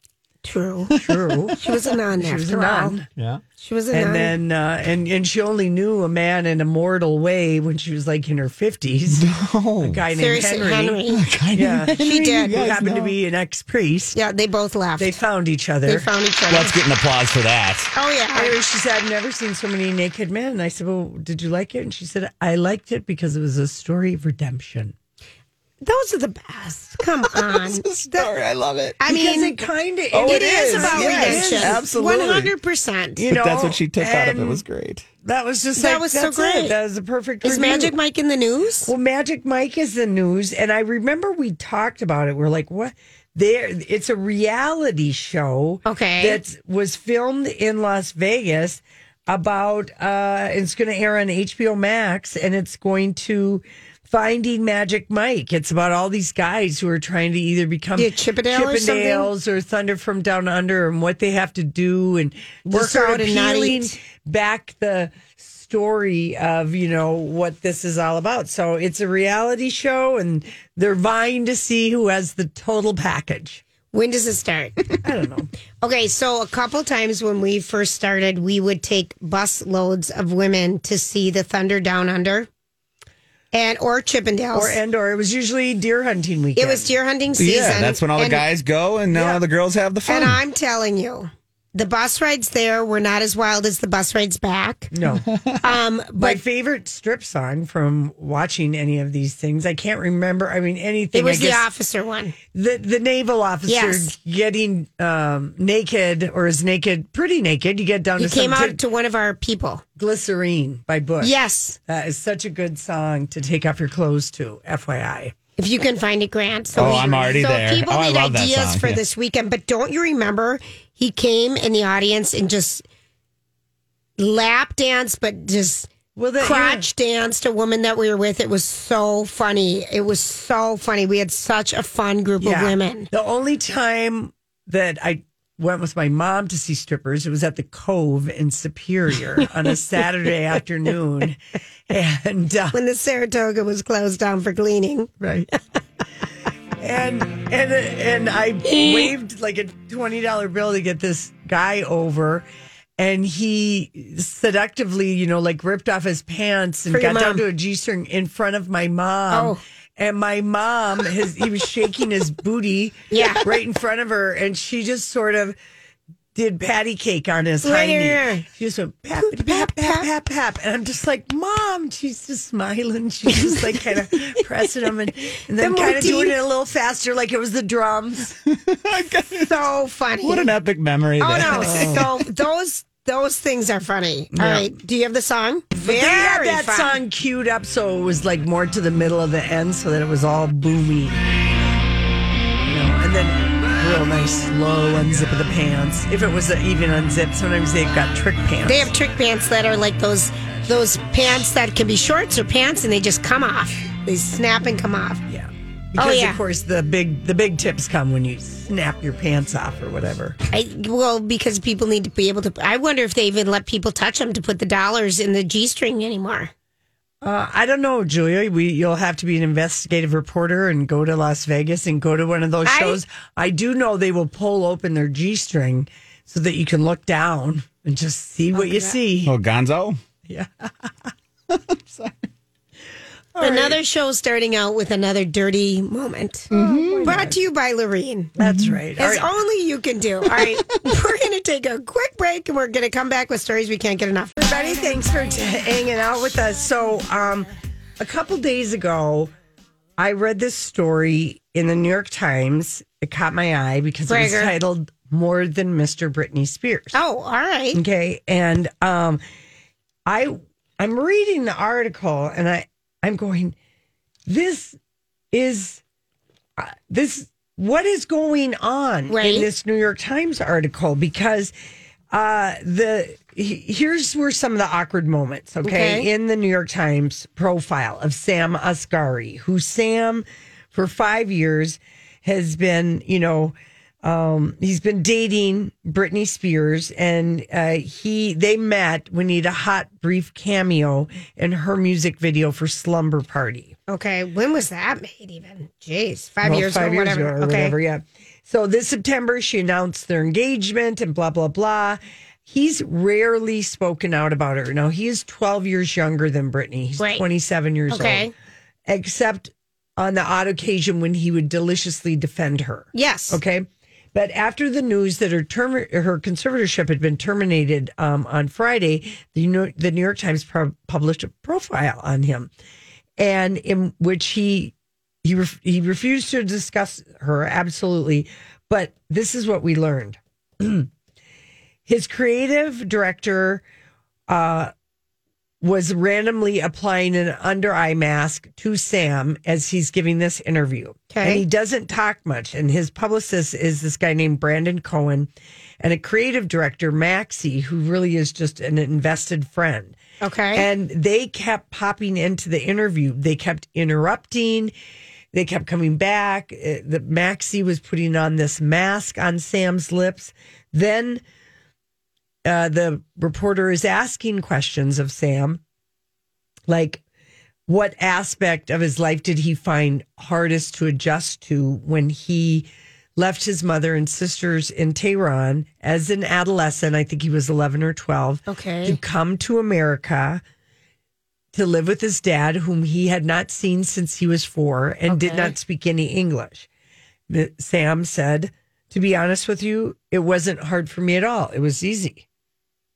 True. True. She was a nun She was a after all. nun. Yeah. She was a nun. And then, uh, and and she only knew a man in a mortal way when she was like in her fifties. A guy named Seriously, Henry. Oh Yeah, She did. who happened to be an ex priest. Yeah, they both left. They found each other. They found each other. Let's get an applause for that. oh yeah. Anyway, she said, I've never seen so many naked men. And I said, Well, did you like it? And she said, I liked it because it was a story of redemption. Those are the best. Come on. Sorry, I love it. I because mean, it kind of Oh, it is, about Yes, redemption. absolutely. One hundred percent. You But know, that's what she took out of it. It and was great. That was just That like, was so that's it. great. That was a perfect Is review. Magic Mike in the news? Well, Magic Mike is the news, and I remember we talked about it. We're like, what? There, it's a reality show. Okay. that was filmed in Las Vegas. About uh, it's going to air on HBO Max, and it's going to Finding Magic Mike. It's about all these guys who are trying to either become Yeah, Chippendale or something? Chippendales or Thunder from Down Under, and what they have to do, and Work just sort out of and not peeling eat. back the story of you know what this is all about. So it's a reality show, and they're vying to see who has the total package. When does it start? I don't know. okay, so a couple times when we first started, we would take bus loads of women to see the Thunder Down Under, and or Chippendales. or and or it was usually deer hunting weekend. it was deer hunting season. yeah, that's when all the and- guys go and now the girls have the fun. And I'm telling you, the bus rides there were not as wild as the bus rides back. no. Um, My but favorite strip song from watching any of these things. I can't remember. I mean anything. it was I the guess officer one. the the naval officer Yes. getting um, naked or is naked, pretty naked. You get down He to came some out tit- to one of our people. glycerine by Bush. Yes, That is such a good song to take off your clothes to, FYI. if you can find it, Grant. So Oh, I'm already so there. people Oh, I need love that ideas song, for yeah. this weekend. But don't you remember he came in the audience and just lap danced, but just. Well, that- crotch danced a woman that we were with. It was so funny. It was so funny. We had such a fun group of women. The only time that I went with my mom to see strippers, it was at the Cove in Superior on a Saturday afternoon. And uh, When the Saratoga was closed down for cleaning. right. And and and I waved like a twenty dollar bill to get this guy over, and he seductively, you know, like ripped off his pants and For your got down mom. to a g string in front of my mom. Oh. And my mom, his he was shaking his booty, Yeah. right in front of her, and she just sort of did patty cake on his Right hind knee. here. She just went pap, pap, pap, pap, pap. And I'm just like, Mom, she's just smiling. She's just like kind of pressing him and, and then The kind of doing Martini. it a little faster, like it was the drums. So funny. what an epic memory. Oh that no! is. So those those things are funny. All right. Do you have the song? Very They had that fun. song queued up so it was like more to the middle of the end so that it was all boomy. You know, and then real nice, slow unzip of the pants. If it was even unzipped, sometimes they've got trick pants. They have trick pants that are like those those pants that can be shorts or pants, and they just come off. They snap and come off. Oh, Yeah. Because yeah. of course the big the big tips come when you snap your pants off or whatever. I, well, because people need to be able to. I wonder if they even let people touch them to put the dollars in the g string anymore. Uh, I don't know, Julia. We you'll have to be an investigative reporter and go to Las Vegas and go to one of those I- shows. I do know they will pull open their g string so that you can look down and just see what you see. Oh, Gonzo. Another show starting out with another dirty Mm-hmm. moment. Brought to you by Lorene. Oh, That's right. Mm-hmm. All As right. only you can do. All right. we're going to take a quick break and we're going to come back with stories we can't get enough. everybody. Thanks for t- hanging out with us. So, um, a couple days ago, I read this story in the New York Times. It caught my eye because it Bragger. was titled "More Than Mr. Britney Spears." Oh, all right. Okay, and um, I I'm reading the article and I I'm going, this is uh, this what is going on Right. in this New York Times article because uh the he- here's where some of the awkward moments okay, Okay. in the New York Times profile of Sam Asghari who Sam for 5 years has been you know um, he's been dating Britney Spears, and uh, he they met when he had a hot brief cameo in her music video for "Slumber Party." Okay, when was that made? Even jeez, five Well, years five ago, years whatever. ago or okay, whatever. Yeah. So this September, she announced their engagement and blah blah blah. He's rarely spoken out about her. Now he is 12 years younger than Britney. He's Right. 27 years okay, old, except on the odd occasion when he would deliciously defend her. yes, Okay. But after the news that her term, her conservatorship had been terminated um, on Friday, the New, the New York Times pro- published a profile on him, and in which he he ref, he refused to discuss her absolutely. But this is what we learned: his creative director uh, was randomly applying an under eye mask to Sam as he's giving this interview. Okay. And he doesn't talk much. And his publicist is this guy named Brandon Cohen and a creative director, Maxie, who really is just an invested friend. okay, And they kept popping into the interview. They kept interrupting. They kept coming back. Uh, The Maxie was putting on this mask on Sam's lips. Then uh, the reporter is asking questions of Sam, like what aspect of his life did he find hardest to adjust to when he left his mother and sisters in Tehran as an adolescent? I think he was 11 or 12 okay, to come to America to live with his dad, whom he had not seen since he was four and did Okay. not speak any English. M- Sam said, To be honest with you, it wasn't hard for me at all. It was easy.